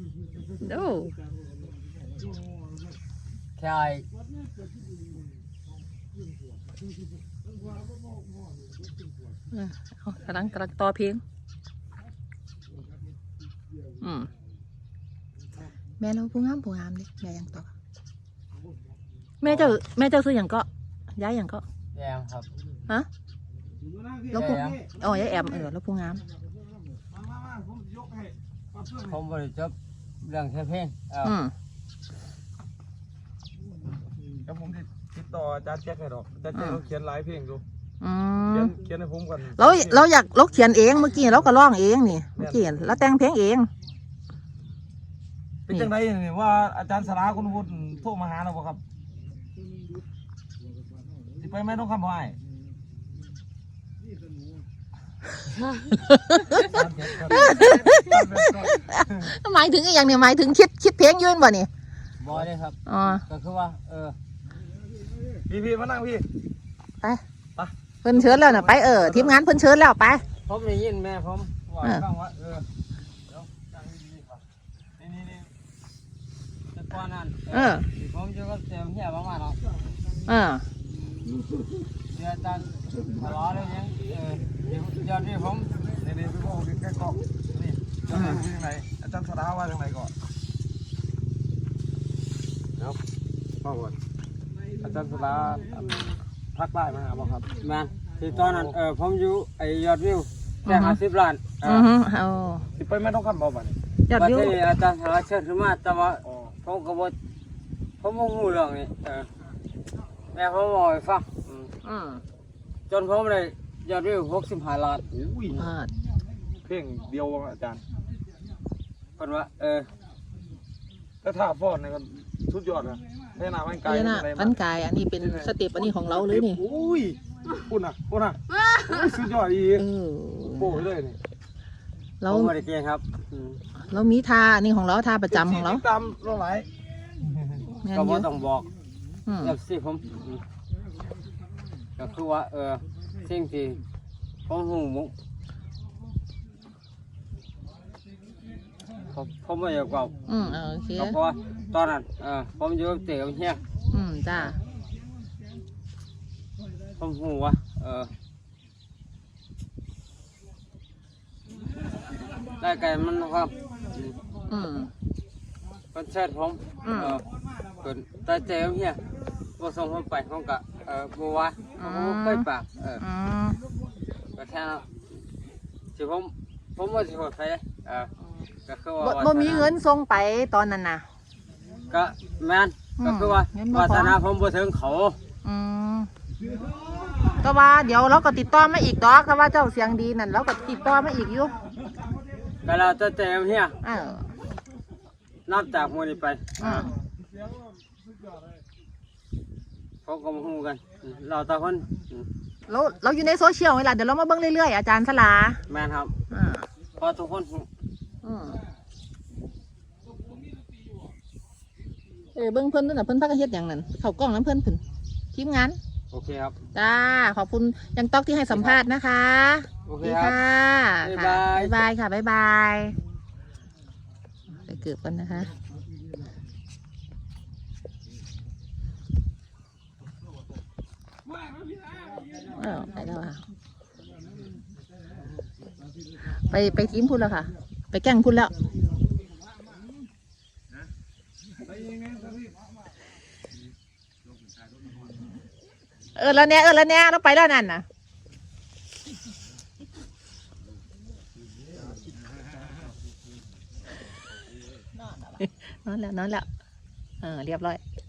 ดู แค่ไอ้เออเอากำลังกำลังต่อเพลงอืมแม่เราผู้งามผู้งามดิแม่ยังต่อแม่เจ้าแม่เจ้าซื้ออย่างก็ย้ายอย่างก็แยมครับฮะแล้วผู้แยมอ๋อยายแอมเออแล้วผู้งามผมบ่ได้จบเรื่องแค่เพลงเอออืม แล้วผมติดติดต่ออาจารย์แจ็คให้ดอกอาจารย์แจ็คเขาเขียนหลายเพลงดูอืเขียมนเขียนให้ผมกันเราเราอยากเราเขียนเองเมื่อกี้เราก็ร้องเองนี่เมื่อกี้เราแต่งเพลงเอง เป็นจังไดนี่ว่าอาจารย์สลาคุณวุฒิโทรมาหาเราบ่ครับสิไปไหมต้องคำพ่อไอ้หมายถึงอหย่างเนี่ยหมายถึงคิดคิดเพลงอยืนบ่นี่บ่ได้ครับ อ๋อ ก็คือว่า เออ พี่พี่มานั่งพี่ไป เพิ่นเชิญแล้วน่ะไปเออทีมงานเพิ่นเชิญแล้วไปผมได้ยินแม่ผมว่าเออฟังว่าเออเดี๋ยวตั้งดีๆก่อนนี่นี่นี่แต่ก่อนนั้นเออที่ผมอยู่กับเต็มเฮียประมาณเนาะเออเดี๋ยวอาจารย์ทะเลาะเลยยังเออเดี๋ยวเดี๋ยวนี้ผมนี่นี่พี่พ่อพี่แค่กล้องนี่อาจารย์อยู่ที่ไหนอาจารย์สลาว่าทางไหนก่อนเดี๋ยวพ่อก่อน อาจารย์สลาพักได้มาหาบ่ครับแมนที่ตอนนั้นเออผมอยู่ไอ้ยอดวิวแค่อือฮึ ห้าสิบล้านเออืออฮึเอาสิไปไม่ต้องคำบ่บัดนี้ยอดบัดวิวที่อาจารย์ทะเลาะเชิญขึ้นมาแต่ว่าอ๋อผมก็บ่ผมบ่ฮู้เรื่องนี้เออแม่ผมบอกให้ฟังอืมอืมจนผมได้ยอดวิวหกสิบห้าล้านอุ้ยเออเพลงเดียวบ่อาจารย์ เพิ่นว่าเออแต่ถ้าฟอนนี่ก็สุดยอดนะ พญานาคมันไกลนี่นะอะไรปันกายอันนี้เป็นสเต็ปอันนี้ของเราเลยนี่อุ้ยพูดนะพูดนะอุ้ยสุดยอดอีเออโบ้เลยนี่เราผมบ่ได้เก่งครับอืมเรามีท่าอันนี้ของเราท่าประจำของเราติดตามเราหลายแม่นก็อบ่ยู่ต้องบอก อืม เอฟซีผมอืมก็คือว่าเออสิ่งที่ผมหูมุ ผมผมไม่อยากเว้าอืมเออโอเคก็เพราะว่าตอนนั้นเออผมอยู่กับเต๋อเฮียอืมจ้าผมหูว่าเออได้ไก่มันครับอืมอืมเป็นเชิดผมอืม เออเกิดแต่เจ๊เฮียบ่ส่งผมไปผมก็เออบ่ว่าผมบ่เคยปากเออ อืมก็แค่นั้นสิผมผมบ่สิโหดไปเลยเออ ก็คือว่าบ่บ่มีเงินส่งไปตอนนั้นน่ะ ก็แม่นอืมก็คือว่าเงินบ่พอ วาสนาผมบ่ถึงเขาอืมก็ว่าเดี๋ยวเราก็ติดต่อมาอีกดอกถ้าว่าเจ้าเสียงดีนั่นเราก็ติดต่อมาอีกอยู่ก็แล้วแต่เจ๊เฮียเออนับจากมื้อนี้ไปอืมเขาก็บ่ฮู้กันอืมเราแต่คนอืมเราเราอยู่ในโซเชียลเวลาเดี๋ยวเรามาเบิ่งเรื่อยๆอาจารย์สลาแม่นครับอ่าเพราะทุกคนฮู้อืม เออเบิ่งเพิ่นด้วยน่ะเพิ่นพักกันเฮ็ดหยังนั่นเข้ากล้องน้ำเพิ่นเพิ่นทีมงานโอเคครับจ้าขอบคุณยังต๊อกที่ให้สัมภาษณ์นะคะโอเคดีครับค่ะบ๊ายบายค่ะบ๊ายบายค่ะบ๊ายบายไปเกือบกันนะคะเออไปแล้วค่ะไปไปทีมพุ่นแล้วค่ะ ไปแกล้งพุ่นแล้ว เออแล้วเนี้ยเออแล้วเนี้ยเราไปแล้วนั่นน่ะนอนแล้วนอนแล้วเออเรียบร้อย